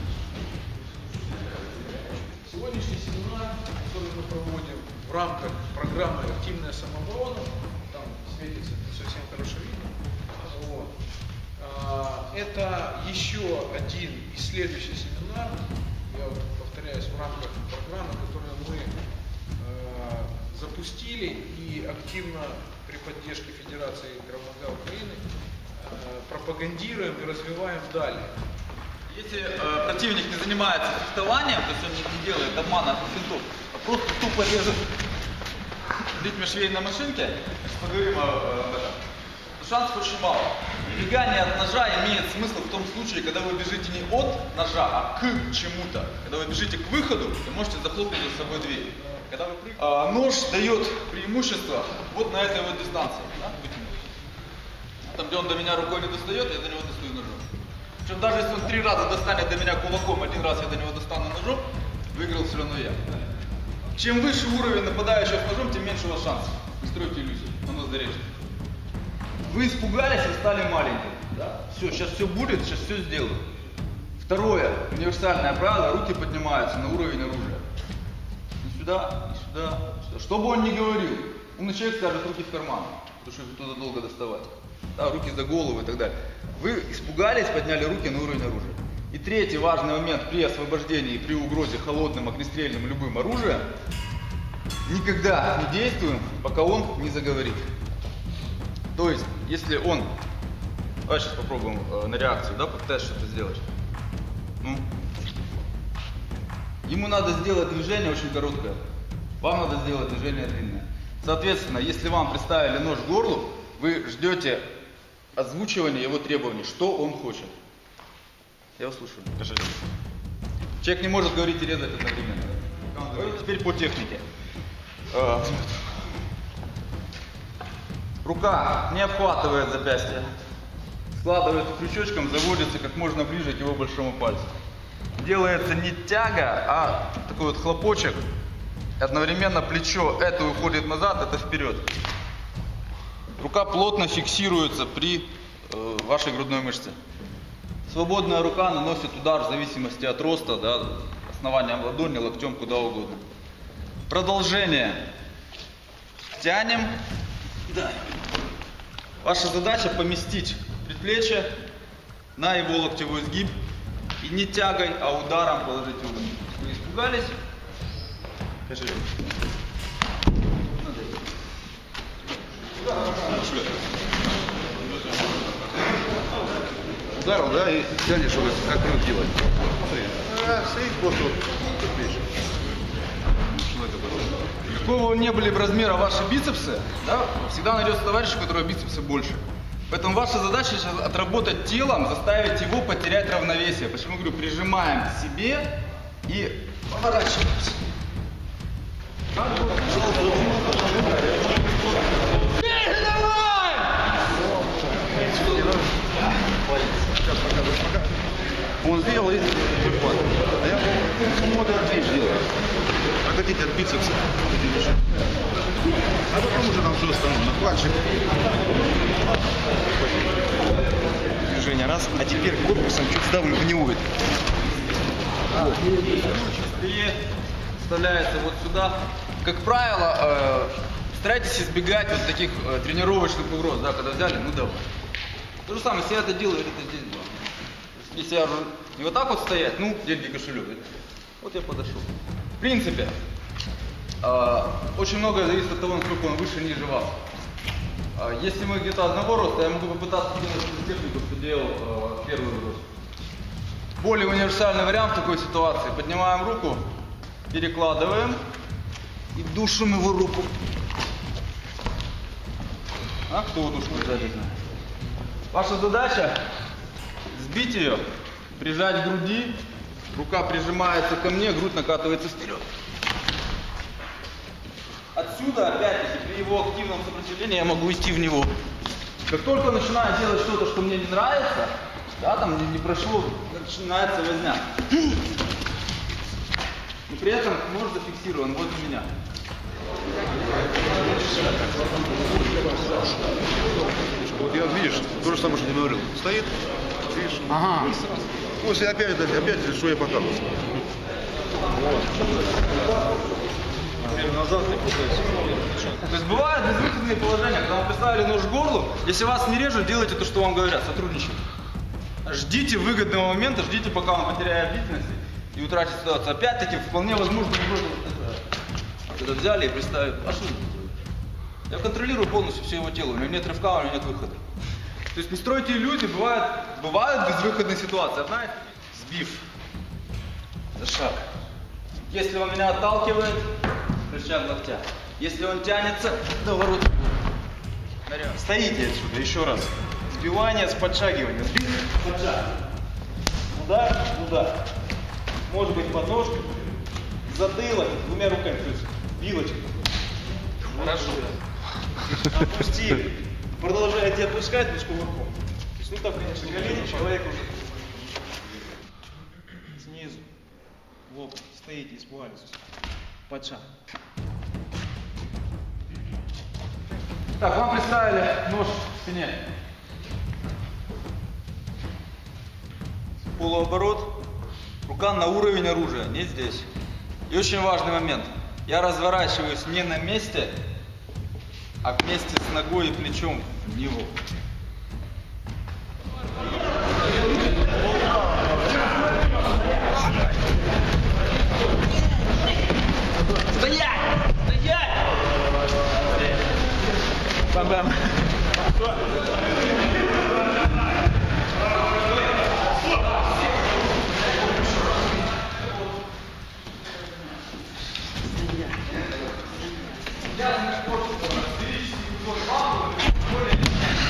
в рамках программы «Активная самооборона», там светится не совсем хорошо видно, вот. А, это еще один и следующий семинар, я вот повторяюсь, в рамках программы, которую мы э, запустили и активно при поддержке Федерации Громада Украины э, пропагандируем и развиваем далее. Если э, противник не занимается фехтованием, то есть он не, делает обмана финтов, а просто тупо режет ритме швей на машинке, поговорим об этом, то шансов очень мало. Убегание от ножа имеет смысл в том случае, когда вы бежите не от ножа, а к чему-то. Когда вы бежите к выходу, вы можете захлопнуть за собой дверь. Когда вы прыг- а, нож дает преимущество вот на этой вот дистанции. да, вытянуть. Там, где он до меня рукой не достает, я до него достаю ножом. Причем даже если он три раза достанет до меня кулаком, один раз я до него достану ножом, выиграл все равно я. Чем выше уровень нападающего с ножом, тем меньше у вас шансов. Не стройте иллюзий, он вас зарежет. Вы испугались и стали маленьким. Да? Все, сейчас все будет, сейчас все сделаю. Второе, универсальное правило, руки поднимаются на уровень оружия. И сюда, и сюда, и сюда. Что бы он ни говорил, умный человек скажет руки в карман, потому что их туда долго доставать. Да, руки за голову и так далее. Вы испугались, подняли руки на уровень оружия. И третий важный момент при освобождении, при угрозе холодным, огнестрельным, любым оружием, никогда не действуем, пока он не заговорит. То есть, если он, давай сейчас попробуем э, на реакцию, да, попытаться что-то сделать. Ну, ему надо сделать движение очень короткое, вам надо сделать движение длинное. Соответственно, если вам приставили нож к горлу, вы ждете озвучивания его требований, что он хочет. Я вас слушаю. Человек не может говорить и резать одновременно. Теперь по технике. Э, Рука не обхватывает запястье. Складывается крючочком, заводится как можно ближе к его большому пальцу. Делается не тяга, а такой вот хлопочек. Одновременно плечо это уходит назад, это вперед. Рука плотно фиксируется при э, вашей грудной мышце. Свободная рука наносит удар в зависимости от роста, да, основанием ладони, локтем, куда угодно. Продолжение. Тянем. Да. Ваша задача поместить предплечье на его локтевой сгиб и не тягой, а ударом положить угол. Вы испугались? Скажи. Ударил, да, и тянешь его, как его делать. Смотри. А, стоит просто вот? Какого не были бы размера ваши бицепсы, да, всегда найдется товарищ, у которого бицепсы больше. Поэтому ваша задача сейчас отработать телом, заставить его потерять равновесие. Почему говорю, прижимаем к себе и поворачиваемся. Он сделал и выпад. А я смотрю, видишь, делаю. Прокатить от бицепса. А потом уже там все остальное. Накладчик. движение раз, а теперь корпусом чуть сдавливает. Быстрее вставляется вот сюда. Как правило, э, старайтесь избегать вот таких э, тренировочных угроз, да, когда взяли, ну давай. То же самое, если я это делаю, это здесь два. Если я не вот так вот стоять, ну, деньги кошелек. Вот я подошел. В принципе, э, очень многое зависит от того, насколько он выше, ниже вас. А Если мы где-то одного роста, я могу попытаться же технику, что делал э, первый рост. Более универсальный вариант в такой ситуации. Поднимаем руку, перекладываем и душим его руку. А кто душит сзади знает? Ваша задача сбить ее, прижать к груди, рука прижимается ко мне, грудь накатывается вперед. Отсюда, опять-таки, при его активном сопротивлении я могу идти в него. Как только начинаю делать что-то, что мне не нравится, да, там не, не прошло, начинается возня. Но при этом нож зафиксирован возле меня. Вот я, видишь, то же самое, что ты говорил. Стоит, видишь? Ага. Если опять, опять, что я показывал. Вот. назад ты пытаешься. То есть бывают безвыходные положения, когда вам приставили нож к горлу, если вас не режут, делайте то, что вам говорят, сотрудничайте. Ждите выгодного момента, ждите, пока он потеряет бдительность и утратит ситуацию. Опять-таки, вполне возможно, вы вот это взяли и приставили. А что? Я контролирую полностью все его тело, у него нет рывка, у него нет выхода. То есть не стройте иллюзий, бывают, бывают безвыходные ситуации. Одна таких сбив за шаг. Если он меня отталкивает, рычаг локтя. Если он тянется, доворот. Стоите отсюда, еще раз. Сбивание с подшагиванием. Сбить, поджаг. Удар, удар. Может быть подножка, затылок, двумя руками, то есть вилочка. Хорошо. Отпустили. Продолжаете отпускать лишь кувырком. То есть, ну там, конечно, колени, человек уже снизу. Лоб, стоите, испугались. Подшаг. Так, вам представили нож в спине. Полуоборот. Рука на уровень оружия, не здесь. И очень важный момент. Я разворачиваюсь не на месте, а вместе с ногой и плечом него. Стоять! Стоять! Бам-бам. Стоять!